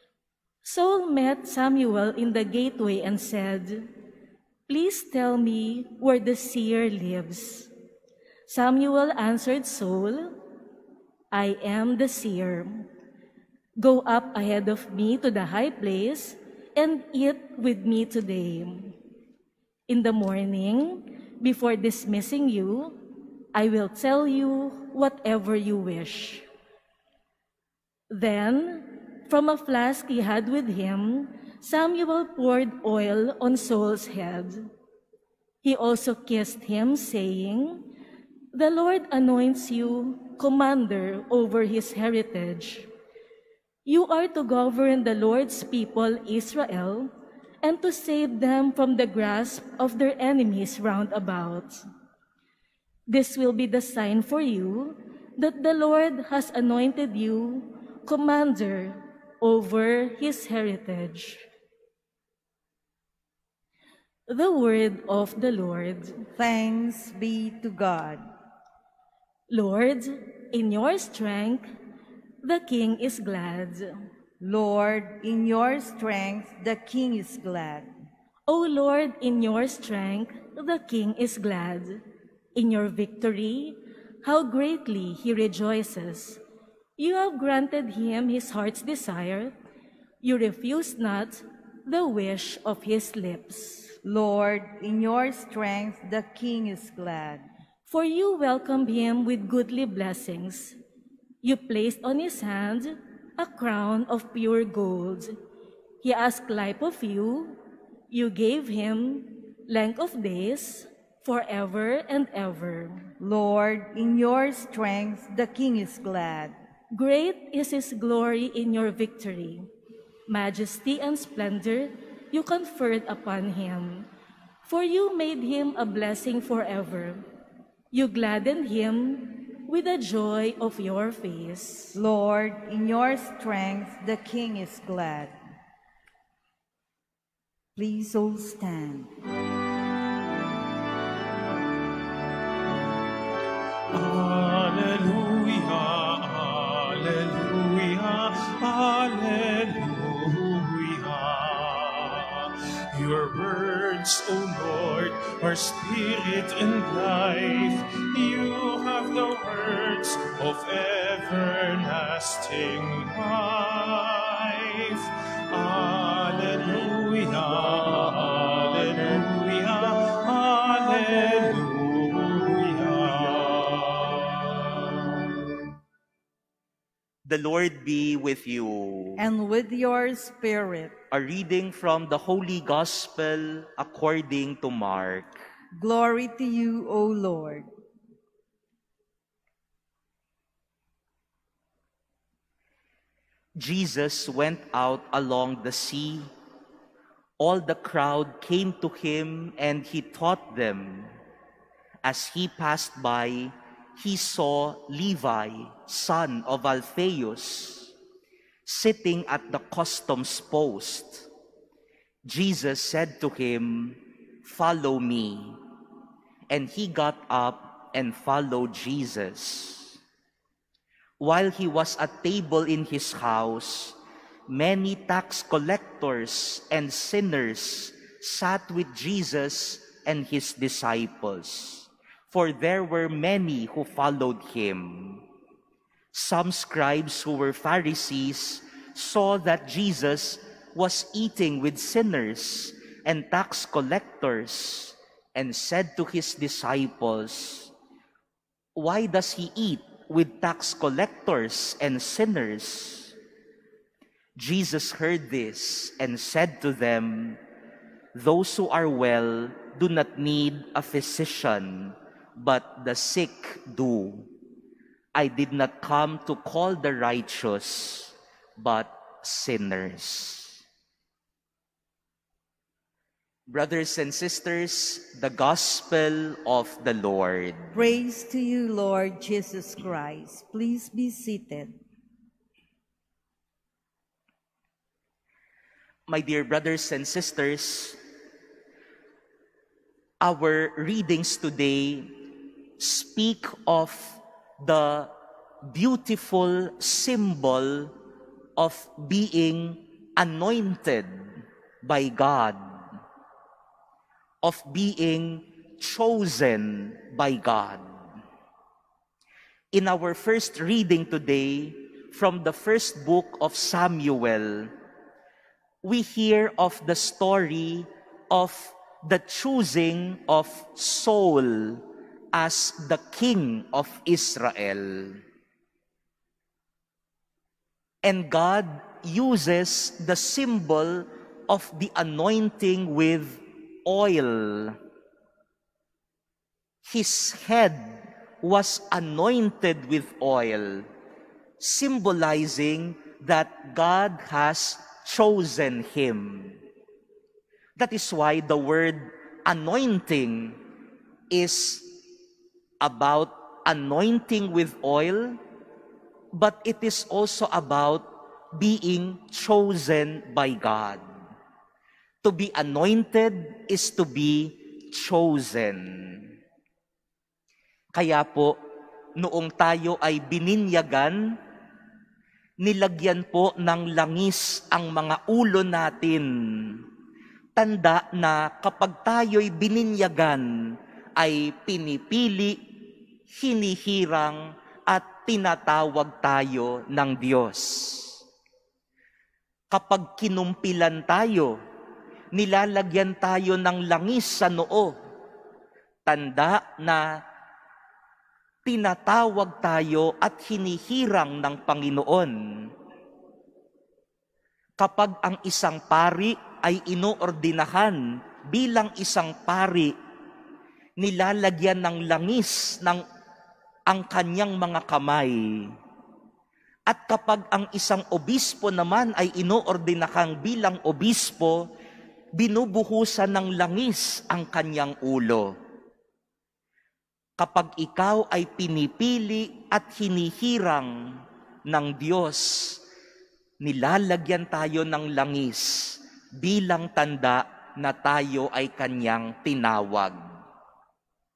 Saul met Samuel in the gateway and said, Please tell me where the seer lives. Samuel answered Saul, I am the seer. Go up ahead of me to the high place and eat with me today. In the morning, before dismissing you, I will tell you whatever you wish. Then, from a flask he had with him, Samuel poured oil on Saul's head. He also kissed him, saying, The Lord anoints you commander over his heritage. You are to govern the Lord's people, Israel, and to save them from the grasp of their enemies round about. This will be the sign for you that the Lord has anointed you commander over his heritage. The word of the Lord. Thanks be to God. Lord, in your strength, the king is glad. Lord, in your strength, the king is glad. O Lord, in your strength, the king is glad. In your victory, how greatly he rejoices. You have granted him his heart's desire. You refuse not the wish of his lips. Lord, in your strength, the king is glad. For you welcomed him with goodly blessings. You placed on his hand a crown of pure gold. He asked life of you. You gave him length of days forever and ever. Lord, in your strength, the king is glad. Great is his glory in your victory. Majesty and splendor you conferred upon him. For you made him a blessing forever. You gladden him with the joy of your face. Lord, in your strength, the king is glad. Please all stand. Alleluia, Alleluia, Alleluia. Your words, O Lord, are spirit and life. You have the words of everlasting life. Alleluia, Alleluia, Alleluia. The Lord be with you. And with your spirit, A reading from the Holy Gospel according to Mark. glory to you, O Lord. Jesus went out along the sea. All the crowd came to him and he taught them. As he passed by, he saw Levi, son of Alphaeus, sitting at the customs post. Jesus said to him, Follow me. And he got up and followed Jesus. While he was at table in his house, many tax collectors and sinners sat with Jesus and his disciples, for there were many who followed him. Some scribes who were Pharisees saw that Jesus was eating with sinners and tax collectors and said to his disciples, Why does he eat with tax collectors and sinners? Jesus heard this and said to them, Those who are well do not need a physician, but the sick do. I did not come to call the righteous, but sinners. Brothers and sisters, the gospel of the Lord. Praise to you, Lord Jesus Christ. Please be seated. My dear brothers and sisters, our readings today speak of the beautiful symbol of being anointed by God, of being chosen by God. In our first reading today from the first book of Samuel, we hear of the story of the choosing of Saul as the king of Israel. And God uses the symbol of the anointing with oil. His head was anointed with oil, symbolizing that God has chosen him. That is why the word anointing is about anointing with oil, but it is also about being chosen by God. To be anointed is to be chosen. Kaya po, noong tayo ay bininyagan, nilagyan po ng langis ang mga ulo natin. Tanda na kapag tayo'y bininyagan, ay pinipili, hinihirang, at tinatawag tayo ng Diyos. Kapag kinumpilan tayo, nilalagyan tayo ng langis sa noo. Tanda na tinatawag tayo at hinihirang ng Panginoon. Kapag ang isang pari ay inoordinahan bilang isang pari, nilalagyan ng langis ng ang kanyang mga kamay. At kapag ang isang obispo naman ay inoordinahang bilang obispo, binubuhusan ng langis ang kanyang ulo. Kapag ikaw ay pinipili at hinihirang ng Diyos, nilalagyan tayo ng langis bilang tanda na tayo ay kanyang tinawag.